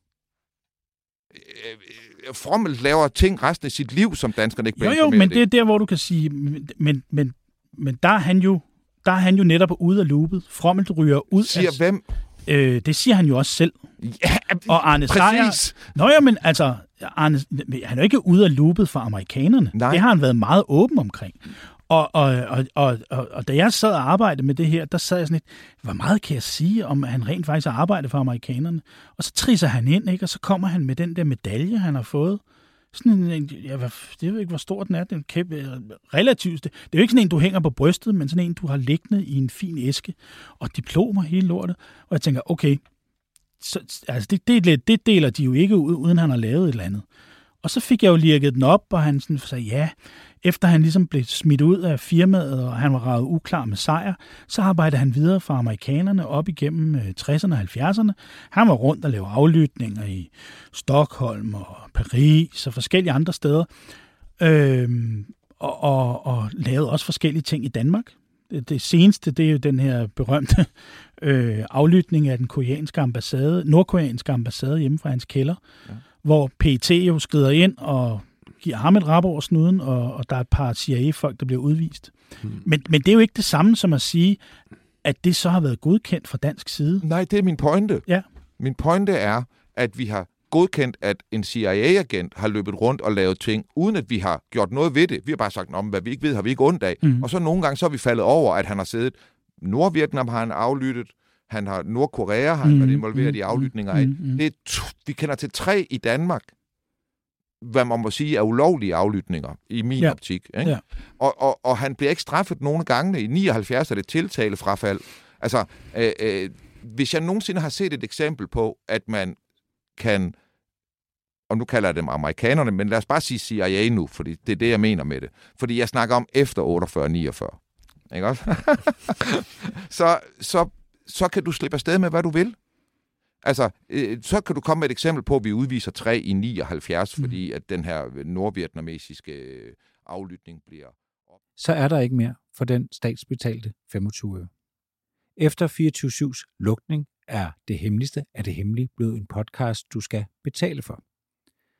Frommel laver ting resten af sit liv, som danskerne ikke bliver Jo, jo, men det er der, hvor du kan sige, men, men, men der er han jo der er han jo netop ude af loopet. Frommel ryger ud Siger af, hvem? Øh, det siger han jo også selv. Ja, og Arne præcis. Nå ja, men altså, Arne, han er jo ikke ude af loopet for amerikanerne. Nej. Det har han været meget åben omkring. Og, og, og, og, og, og da jeg sad og arbejdede med det her, der sad jeg sådan lidt, hvor meget kan jeg sige om, at han rent faktisk har arbejdet for amerikanerne? Og så trisser han ind, ikke? og så kommer han med den der medalje, han har fået. Sådan en, jeg, jeg ved ikke, hvor stor den er. Den er kæmpe, øh, relativt. Det er jo ikke sådan en, du hænger på brystet, men sådan en, du har liggende i en fin æske. Og diplomer hele lortet. Og jeg tænker, okay, så, altså det, det, det deler de jo ikke ud, uden han har lavet et eller andet. Og så fik jeg jo lirket den op, og han sådan sagde, ja, efter han ligesom blev smidt ud af firmaet, og han var ravet uklar med sejr, så arbejdede han videre for amerikanerne op igennem 60'erne og 70'erne. Han var rundt og lavede aflytninger i Stockholm og Paris og forskellige andre steder. Øhm, og, og, og lavede også forskellige ting i Danmark. Det, det seneste, det er jo den her berømte øh, aflytning af den koreanske ambassade, nordkoreanske ambassade hjemme fra hans kælder, ja. hvor PET jo skrider ind og giver ham et rap over snuden, og, og der er et par CIA-folk, der bliver udvist. Hmm. Men, men det er jo ikke det samme som at sige, at det så har været godkendt fra dansk side. Nej, det er min pointe. Ja. Min pointe er, at vi har godkendt, at en CIA-agent har løbet rundt og lavet ting, uden at vi har gjort noget ved det. Vi har bare sagt, om hvad vi ikke ved, har vi ikke ondt af. Mm. Og så nogle gange så er vi faldet over, at han har siddet. Nordvietnam har han aflyttet. Han har Nordkorea har han mm. været involveret mm. i aflytninger af. Mm. Mm. Det er vi kender til tre i Danmark, hvad man må sige er ulovlige aflytninger, i min ja. optik. Ikke? Ja. Og, og, og han bliver ikke straffet nogle gange. I 79 er det tiltalefrafald. Altså, øh, øh, hvis jeg nogensinde har set et eksempel på, at man kan og nu kalder jeg dem amerikanerne, men lad os bare sige CIA nu, fordi det er det, jeg mener med det. Fordi jeg snakker om efter 48-49. Ikke også? så, så, så kan du slippe afsted med, hvad du vil. Altså, øh, så kan du komme med et eksempel på, at vi udviser tre i 79, mm. fordi at den her nordvietnamesiske øh, aflytning bliver... Så er der ikke mere for den statsbetalte 25 øre. Efter 24-7's lukning er Det Hemmeligste af det Hemmelige blevet en podcast, du skal betale for.